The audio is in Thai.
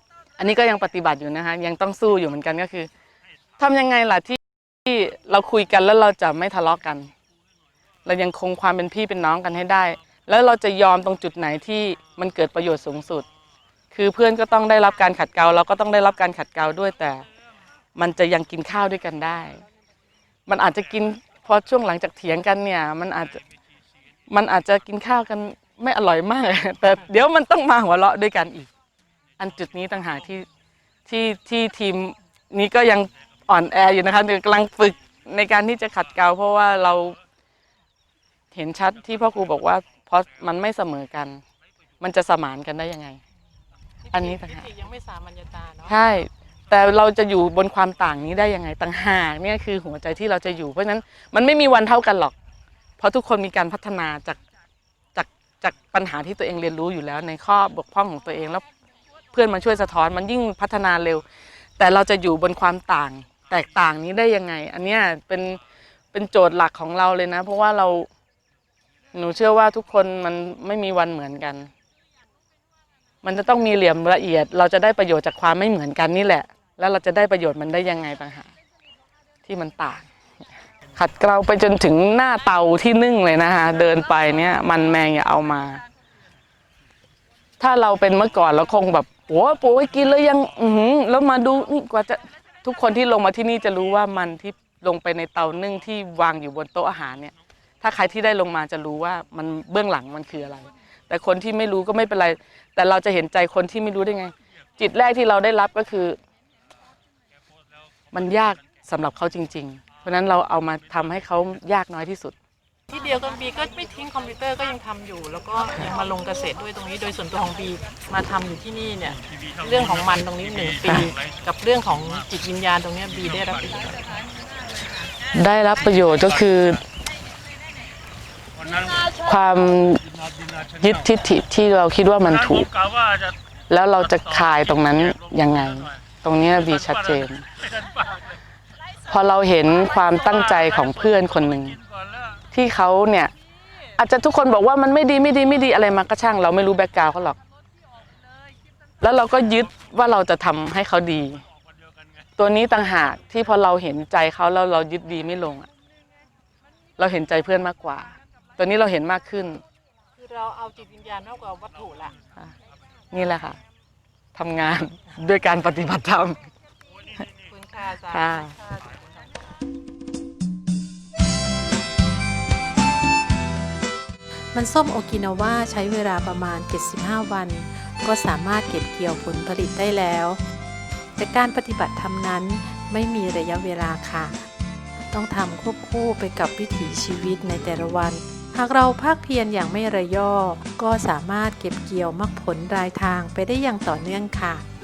อันนี้ก็ยังปฏิบัติอยู่นะคะยังต้องสู้อยู่เหมือนกันก็คือทำยังไงล่ะที่ที่เราคุยกันแล้วเราจะไม่ทะเลาะกัน เรายังคงความเป็นพี่เป็นน้องกันให้ได้ แล้วเราจะยอมตรงจุดไหนที่มันเกิดประโยชน์สูงสุด คือเพื่อนก็ต้องได้รับการขัดเกลาเราก็ต้องได้รับการขัดเกลาด้วยแต่ มันจะยังกินข้าวด้วยกันได้ มันอาจจะกิน อช่วงหลังจากเถียงกันเนี่ยมันอาจจะมันอาจจะกินข้าวกันไม่อร่อยมาก แต่เดี๋ยวมันต้องมาหัวเราะด้วยกันอีก อันจุดนี้ต่างหากที่ที่ที่ทีมนี้ก็ยังอ่อนแออยู่นะคะกำลังฝึกในการที่จะขัดเกลาเพราะว่าเราเห็นชัดที่พ่อครูบอกว่าเพราะมันไม่เสมอกัน มันจะสมานกันได้ยังไง อันนี้ต่างหากทิฏฐิยังไม่สามัญญาตาเนาะใช่ แต่เราจะอยู่บนความต่างนี้ได้ยังไงต่างหากเนี่ยคือหัวใจที่เราจะอยู่เพราะฉะนั้นมันไม่มีวันเท่ากันหรอก เพราะทุกคนมีการพัฒนาจากจากจากปัญหาที่ตัวเองเรียนรู้อยู่แล้ว ในข้อบกพร่องของตัวเองแล้วเพื่อนมาช่วยสะท้อนมันยิ่งพัฒนาเร็ว แต่เราจะอยู่บนความต่าง แตกต่างนี้ได้ยังไง อันเนี้ยเป็นเป็นโจทย์หลักของเราเลยนะ เพราะว่าเราหนูเชื่อว่าทุกคนมันไม่มีวันเหมือนกัน มันจะต้องมีเหลี่ยมละเอียด เราจะได้ประโยชน์จากความไม่เหมือนกันนี่แหละ แล้วเราจะได้ประโยชน์มันได้ยังไงต่างหากที่มันต่าง ขัดเกลาไปจนถึงหน้าเตาที่นึ่งเลยนะคะเดินไปเนี่ยมันแมงอย่าเอามา ถ้าเราเป็นเมื่อก่อนเราคงแบบโอ้ปูให้กินแล้วยังอือแล้วมาดูนี่กว่าจะทุกคนที่ลงมาที่นี่จะรู้ว่ามันที่ลงไปในเตานึ่งที่วางอยู่บนโต๊ะอาหารเนี่ย ถ้าใครที่ได้ลงมาจะรู้ว่ามันเบื้องหลังมันคืออะไร แต่คนที่ไม่รู้ก็ไม่เป็นไร แต่เราจะเห็นใจคนที่ไม่รู้ได้ไง จิตแรกที่เราได้รับก็คือ มันยากสำหรับเขาจริง ๆ เพราะนั้นเราเอามาทำให้เขายากน้อยที่สุด ที่เดียวกันบีก็ไม่ทิ้งคอมพิวเตอร์ก็ยังทำอยู่ แล้วก็ยังมาลงเกษตรด้วยตรงนี้ โดยส่วนตัวของบีมาทำอยู่ที่นี่เนี่ยเรื่องของมันตรงนี้หนึ่งปีกับเรื่องของจิตวิญญาณตรงนี้บีได้รับประโยชน์ได้รับประโยชน์ก็คือ ความยึดทิฏฐิที่เราคิดว่ามันถูก แล้วเราจะคลายตรงนั้นยังไง ตรงเนี้ยบีชัดเจน พอเราเห็นความตั้งใจของเพื่อนคนหนึ่งที่เขาเนี่ย อาจจะทุกคนบอกว่ามันไม่ดีไม่ดีไม่ดีอะไรมาก็ช่าง เราไม่รู้แบ็กกราวเขาหรอก แล้วเราก็ยึดว่าเราจะทำให้เขาดี ตัวนี้ต่างหากที่พอเราเห็นใจเขาแล้วเรายึดดีไม่ลงอะเราเห็นใจเพื่อนมากกว่า ตัวนี้เราเห็นมากขึ้น คือเราเอาจิตวิญญาณมากกว่าวัตถุละนี่แหละค่ะ ทำงานด้วยการปฏิบัติธรรม คุณค่าสาค่ะ ค่ะมันส้มโอกินาว่าใช้เวลาประมาณ 75 วัน ก็สามารถเก็บเกี่ยวผลผลิตได้แล้ว แต่การปฏิบัติธรรมนั้นไม่มีระยะเวลาค่ะ ต้องทำควบคู่ไปกับวิถีชีวิตในแต่ละวันหหากเราภาคเพียรอย่างไม่ระยอก็สามารถเก็บเกี่ยวมรรคผลรายทางไปได้อย่างต่อเนื่องค่ะ